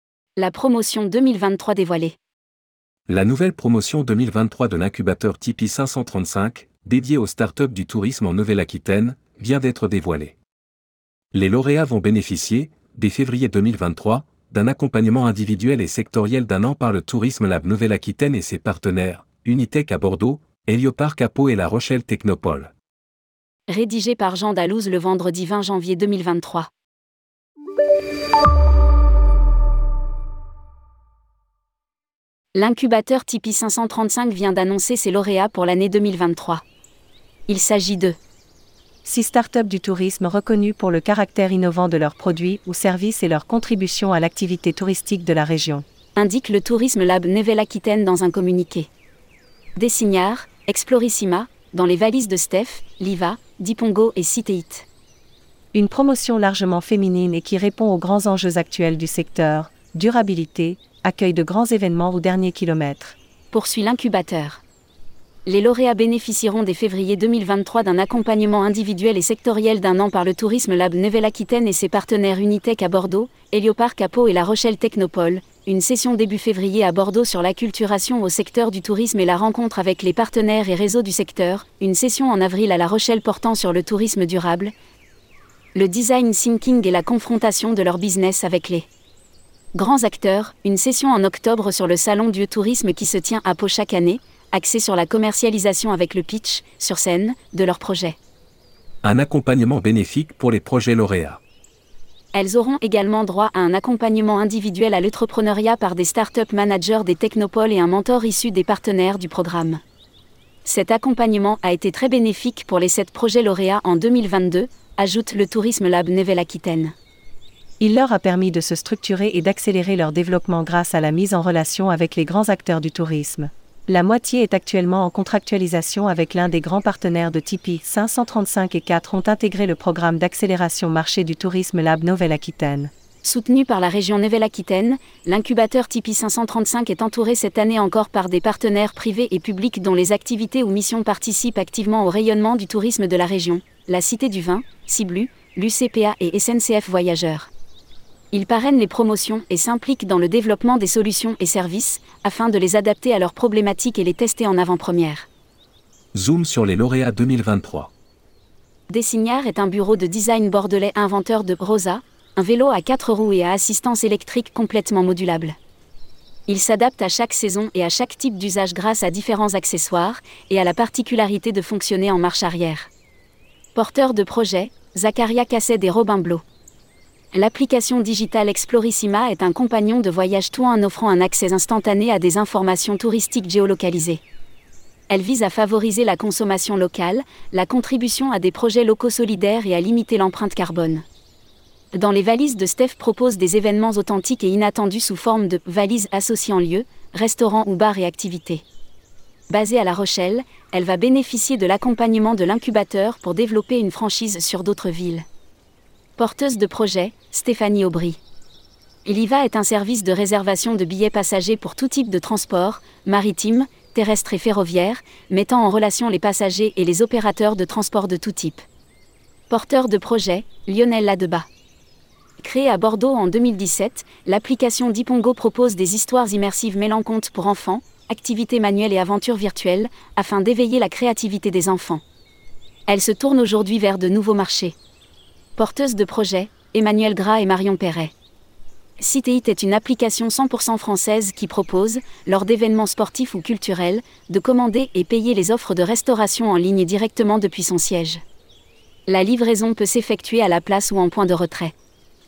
La promotion 2023 dévoilée. La nouvelle promotion 2023 de l'incubateur Tipeee 535, dédiée aux startups du tourisme en Nouvelle-Aquitaine, vient d'être dévoilée. Les lauréats vont bénéficier, dès février 2023, d'un accompagnement individuel et sectoriel d'un an par le Tourisme Lab Nouvelle-Aquitaine et ses partenaires, Unitech à Bordeaux, Helioparc à Pau et La Rochelle Technopole rédigé par Jean Dalouse le vendredi 20 janvier 2023. L'incubateur Tipeee 535 vient d'annoncer ses lauréats pour l'année 2023. Il s'agit de six startups du tourisme reconnues pour le caractère innovant de leurs produits ou services et leur contribution à l'activité touristique de la région. Indique le Tourisme Lab Nouvelle-Aquitaine dans un communiqué. Dessignard, Explorissima, dans les valises de Steph, Liva, Dipongo et Citeit. Une promotion largement féminine et qui répond aux grands enjeux actuels du secteur, durabilité, accueil de grands événements au dernier kilomètre. Poursuit l'incubateur. Les lauréats bénéficieront dès février 2023 d'un accompagnement individuel et sectoriel d'un an par le Tourisme Lab Nouvelle-Aquitaine et ses partenaires Unitech à Bordeaux, Helioparc à Pau et La Rochelle Technopole, une session début février à Bordeaux sur l'acculturation au secteur du tourisme et la rencontre avec les partenaires et réseaux du secteur, une session en avril à La Rochelle portant sur le tourisme durable, le design thinking et la confrontation de leur business avec les grands acteurs, une session en octobre sur le salon du tourisme qui se tient à Pau chaque année, axée sur la commercialisation avec le pitch, sur scène, de leurs projets. Un accompagnement bénéfique pour les projets lauréats. Elles auront également droit à un accompagnement individuel à l'entrepreneuriat par des start-up managers des technopoles et un mentor issu des partenaires du programme. Cet accompagnement a été très bénéfique pour les sept projets lauréats en 2022, ajoute le Tourisme Lab Nouvelle-Aquitaine. Il leur a permis de se structurer et d'accélérer leur développement grâce à la mise en relation avec les grands acteurs du tourisme. La moitié est actuellement en contractualisation avec l'un des grands partenaires de Tipeee. 535 et 4 ont intégré le programme d'accélération marché du tourisme Lab Nouvelle-Aquitaine. Soutenu par la région Nouvelle-Aquitaine, l'incubateur Tipeee 535 est entouré cette année encore par des partenaires privés et publics dont les activités ou missions participent activement au rayonnement du tourisme de la région, la Cité du Vin, Ciblu, l'UCPA et SNCF Voyageurs. Il parraine les promotions et s'implique dans le développement des solutions et services, afin de les adapter à leurs problématiques et les tester en avant-première. Zoom sur les lauréats 2023. Dessignard est un bureau de design bordelais inventeur de Rosa, un vélo à quatre roues et à assistance électrique complètement modulable. Il s'adapte à chaque saison et à chaque type d'usage grâce à différents accessoires et à la particularité de fonctionner en marche arrière. Porteur de projet, Zacharia Cassé des Robin Blo. L'application digitale Explorissima est un compagnon de voyage tout en offrant un accès instantané à des informations touristiques géolocalisées. Elle vise à favoriser la consommation locale, la contribution à des projets locaux solidaires et à limiter l'empreinte carbone. Dans les valises de Steph propose des événements authentiques et inattendus sous forme de valises associant lieux, restaurants ou bars et activités. Basée à La Rochelle, elle va bénéficier de l'accompagnement de l'incubateur pour développer une franchise sur d'autres villes. Porteuse de projet, Stéphanie Aubry. Iliva est un service de réservation de billets passagers pour tout type de transport, maritime, terrestre et ferroviaire, mettant en relation les passagers et les opérateurs de transport de tout type. Porteur de projet, Lionel Ladeba. Créée à Bordeaux en 2017, l'application Dipongo propose des histoires immersives mêlant contes pour enfants, activités manuelles et aventures virtuelles, afin d'éveiller la créativité des enfants. Elle se tourne aujourd'hui vers de nouveaux marchés. Porteuse de projet, Emmanuel Gras et Marion Perret. Citeit est une application 100% française qui propose, lors d'événements sportifs ou culturels, de commander et payer les offres de restauration en ligne directement depuis son siège. La livraison peut s'effectuer à la place ou en point de retrait.